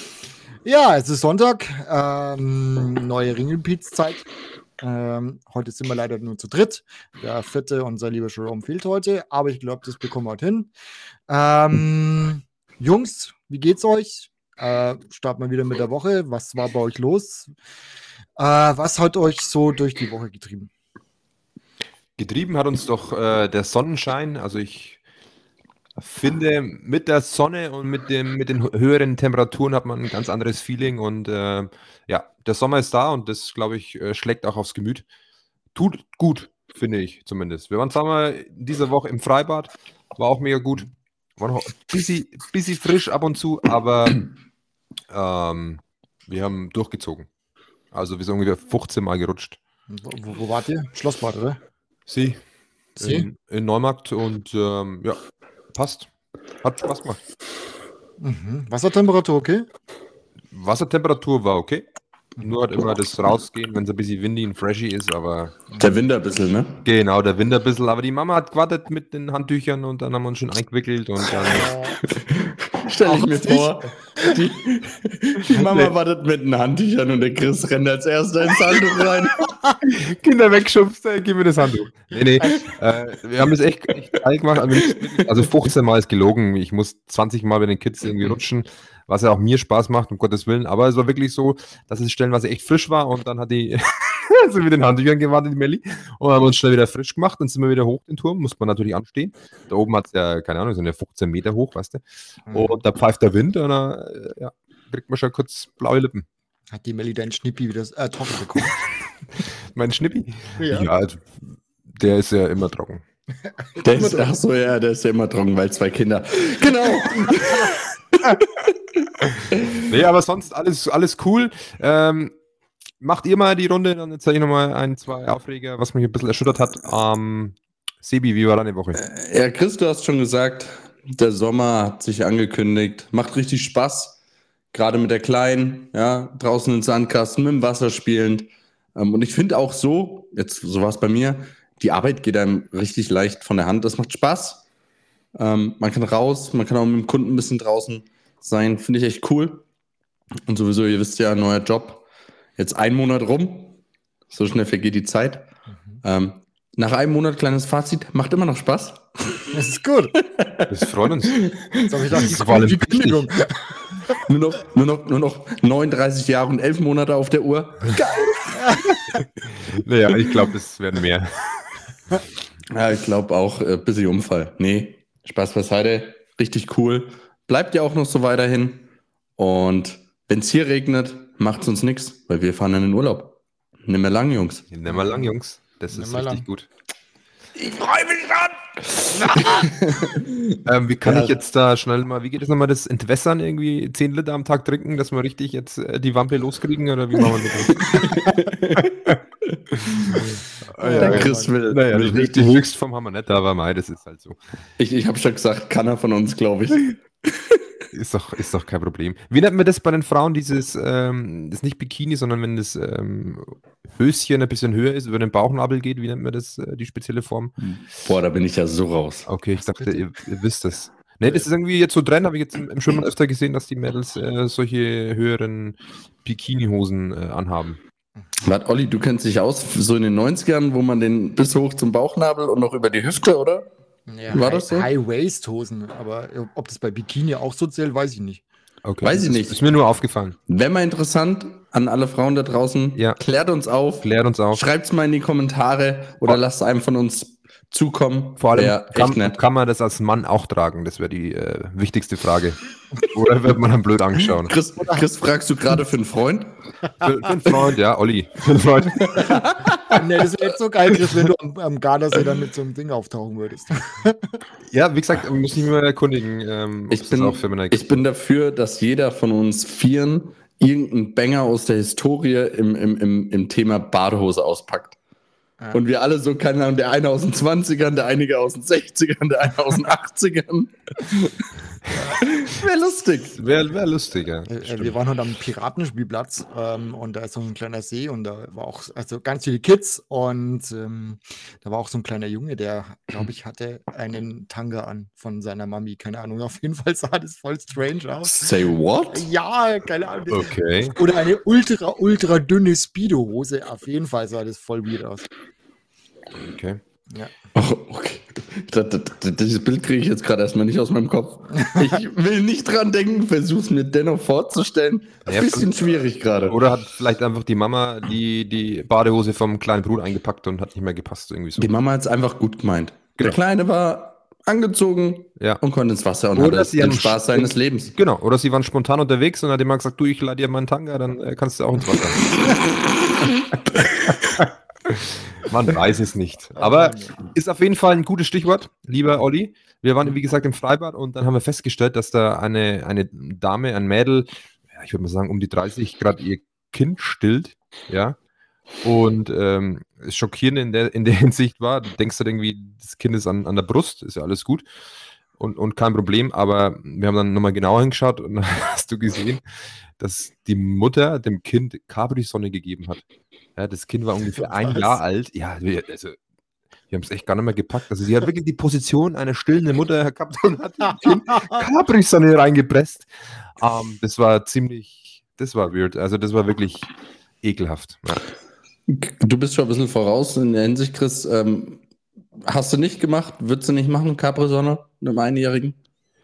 ja, es ist Sonntag, ähm, neue Ringelpiez-Zeit. Ähm, heute sind wir leider nur zu dritt. Der vierte, unser lieber Jerome, fehlt heute, aber ich glaube, das bekommen wir heute hin. Ähm, Jungs, wie geht's euch? Äh, starten wir wieder mit der Woche. Was war bei euch los? Äh, was hat euch so durch die Woche getrieben? Getrieben hat uns doch äh, der Sonnenschein. Also ich finde, mit der Sonne und mit, dem, mit den höheren Temperaturen hat man ein ganz anderes Feeling. Und äh, ja, der Sommer ist da und das, glaube ich, äh, schlägt auch aufs Gemüt. Tut gut, finde ich zumindest. Wir waren zweimal diese Woche im Freibad, war auch mega gut. War noch ein bisschen, bisschen frisch ab und zu, aber ähm, wir haben durchgezogen. Also wir sind ungefähr 15 Mal gerutscht. Wo, wo wart ihr? Schlossbad, oder? Sie. Sie? In, in Neumarkt und ähm, ja, passt. Hat Spaß gemacht. Mhm. Wassertemperatur okay? Wassertemperatur war okay. Nur hat immer das Rausgehen, wenn es ein bisschen windy und freshy ist, aber. Der Wind ein bisschen, ne? Genau, der Wind ein bisschen. Aber die Mama hat gewartet mit den Handtüchern und dann haben wir uns schon eingewickelt und dann. Stell ich mir vor, die, die Mama wartet mit den Handtüchern und der Chris rennt als erster ins Handtuch rein. Kinder wegschubst, ey, gib mir das Handtuch. Nee, nee. Äh, wir haben das echt, echt alt gemacht. Also 15 Mal ist gelogen. Ich muss 20 Mal bei den Kids irgendwie rutschen was ja auch mir Spaß macht, um Gottes Willen. Aber es war wirklich so, dass es stellenweise echt frisch war und dann hat die so mit den Handtüchern gewartet, die Melli, und haben uns schnell wieder frisch gemacht. Dann sind wir wieder hoch den Turm, muss man natürlich anstehen. Da oben hat es ja, keine Ahnung, so eine 15 Meter hoch, weißt du. Mhm. Und da pfeift der Wind und dann äh, ja, kriegt man schon kurz blaue Lippen. Hat die Melli deinen Schnippi wieder äh, trocken bekommen? mein Schnippi? Ja. ja also, der ist ja immer trocken. Der ist, ach so, ja, der ist ja immer trocken, weil zwei Kinder. Genau. nee, aber sonst alles, alles cool. Ähm, macht ihr mal die Runde, dann zeige ich nochmal ein, zwei Aufreger, was mich ein bisschen erschüttert hat. Ähm, Sebi, wie war deine Woche? Äh, ja, Chris, du hast schon gesagt, der Sommer hat sich angekündigt. Macht richtig Spaß. Gerade mit der Kleinen, ja, draußen im Sandkasten, mit dem Wasser spielend. Ähm, und ich finde auch so, jetzt so war es bei mir, die Arbeit geht einem richtig leicht von der Hand. Das macht Spaß. Ähm, man kann raus, man kann auch mit dem Kunden ein bisschen draußen sein. Finde ich echt cool. Und sowieso, ihr wisst ja, neuer Job. Jetzt ein Monat rum. So schnell vergeht die Zeit. Mhm. Ähm, nach einem Monat kleines Fazit, macht immer noch Spaß. Das ist gut. Das freut uns. Jetzt habe ich gedacht, die, die Kündigung. nur, noch, nur, noch, nur noch 39 Jahre und 11 Monate auf der Uhr. Geil! naja, ich glaube, es werden mehr. Ja, ich glaube auch, äh, bisschen Unfall. Nee, Spaß beiseite. Richtig cool. Bleibt ja auch noch so weiterhin. Und wenn es hier regnet, macht es uns nichts, weil wir fahren in den Urlaub. Nimm mal lang, Jungs. Nimm mal lang, Jungs. Das ist richtig lang. gut. Ich freue mich schon! ähm, wie kann ja. ich jetzt da schnell mal, wie geht es nochmal, das Entwässern irgendwie 10 Liter am Tag trinken, dass wir richtig jetzt äh, die Wampe loskriegen oder wie machen wir das? ah, ja, Der Chris will, naja, will richtig. Die Höchstform haben wir nicht, aber mei, das ist halt so. Ich, ich habe schon gesagt, kann er von uns, glaube ich. Ist doch, ist doch kein Problem. Wie nennt man das bei den Frauen, dieses, ähm, das nicht Bikini, sondern wenn das ähm, Höschen ein bisschen höher ist, über den Bauchnabel geht, wie nennt man das, äh, die spezielle Form? Boah, da bin ich ja so raus. Okay, ich dachte, ihr, ihr wisst das. Ne, das ist irgendwie jetzt so drin, habe ich jetzt im, im Schwimmen öfter gesehen, dass die Mädels äh, solche höheren Bikini-Hosen äh, anhaben. Warte, Olli, du kennst dich aus, so in den 90ern, wo man den bis hoch zum Bauchnabel und noch über die Hüfte, oder? Ja, War das so? High-Waist-Hosen, aber ob das bei Bikini auch so zählt, weiß ich nicht. Okay. Weiß ich nicht. Ist mir nur aufgefallen. Wäre mal interessant an alle Frauen da draußen. Ja. Klärt uns auf. Klärt uns auf. Schreibt es mal in die Kommentare oder oh. lasst einem von uns zukommen. Vor allem kann, kann, man das als Mann auch tragen? Das wäre die äh, wichtigste Frage. Oder wird man dann blöd angeschaut? Chris, Chris fragst du gerade für einen Freund? Für, für, einen Freund, ja, Olli. Für einen Freund. nee, das wäre jetzt so geil, Chris, wenn du am, am Gardasee dann mit so einem Ding auftauchen würdest. ja, wie gesagt, muss ich mir mal erkundigen. Ähm, ich, bin, ich bin dafür, dass jeder von uns Vieren irgendeinen Banger aus der Historie im, im, im, im Thema Badehose auspackt. Und wir alle so, keine Ahnung, der eine aus den 20ern, der einige aus den 60ern, der eine aus den 80ern. wäre lustig. Wäre wär lustig, ja. Äh, Stimmt. wir waren heute am Piratenspielplatz ähm, und da ist so ein kleiner See und da war auch also ganz viele Kids und ähm, da war auch so ein kleiner Junge, der, glaube ich, hatte einen Tanga an von seiner Mami. Keine Ahnung, auf jeden Fall sah das voll strange aus. Say what? Ja, keine Ahnung. Okay. Oder eine ultra, ultra dünne Speedo-Hose. Auf jeden Fall sah das voll weird aus. okay. Oh, okay. Das, das, das, dieses Bild kriege ich jetzt gerade erstmal nicht aus meinem Kopf. Ich will nicht dran denken, versuch's mir dennoch vorzustellen. Ja, Ein bisschen schwierig gerade. Oder hat vielleicht einfach die Mama die, die Badehose vom kleinen Bruder eingepackt und hat nicht mehr gepasst, irgendwie so. Die Mama hat es einfach gut gemeint. Genau. Der Kleine war angezogen Ja. und konnte ins Wasser und Oder hatte sie den Spaß sch- seines Lebens. Genau, oder sie waren spontan unterwegs und hat jemand gesagt, du, ich lade dir mal einen Tanga, dann äh, kannst du auch ins Wasser. Man weiß es nicht. Aber ist auf jeden Fall ein gutes Stichwort, lieber Olli. Wir waren, wie gesagt, im Freibad und dann haben wir festgestellt, dass da eine, eine Dame, ein Mädel, ich würde mal sagen, um die 30 gerade ihr Kind stillt, ja. Und ähm, das Schockierende in der, in der Hinsicht war, du denkst halt irgendwie, das Kind ist an, an der Brust, ist ja alles gut und, und kein Problem, aber wir haben dann nochmal genauer hingeschaut und dann hast du gesehen, dass die Mutter dem Kind Capri-Sonne gegeben hat. Ja, das Kind war ungefähr ein Was? Jahr alt. Ja, wir, also, wir haben es echt gar nicht mehr gepackt. Also sie hat wirklich die Position einer stillenden Mutter gehabt und hat Kind Capri-Sonne reingepresst. Ähm, das war ziemlich, das war weird. Also das war wirklich ekelhaft. Ja. Du bist schon ein bisschen voraus in der Hinsicht, Chris. Ähm, hast du nicht gemacht? Würdest du nicht machen, Capri-Sonne, einem Einjährigen?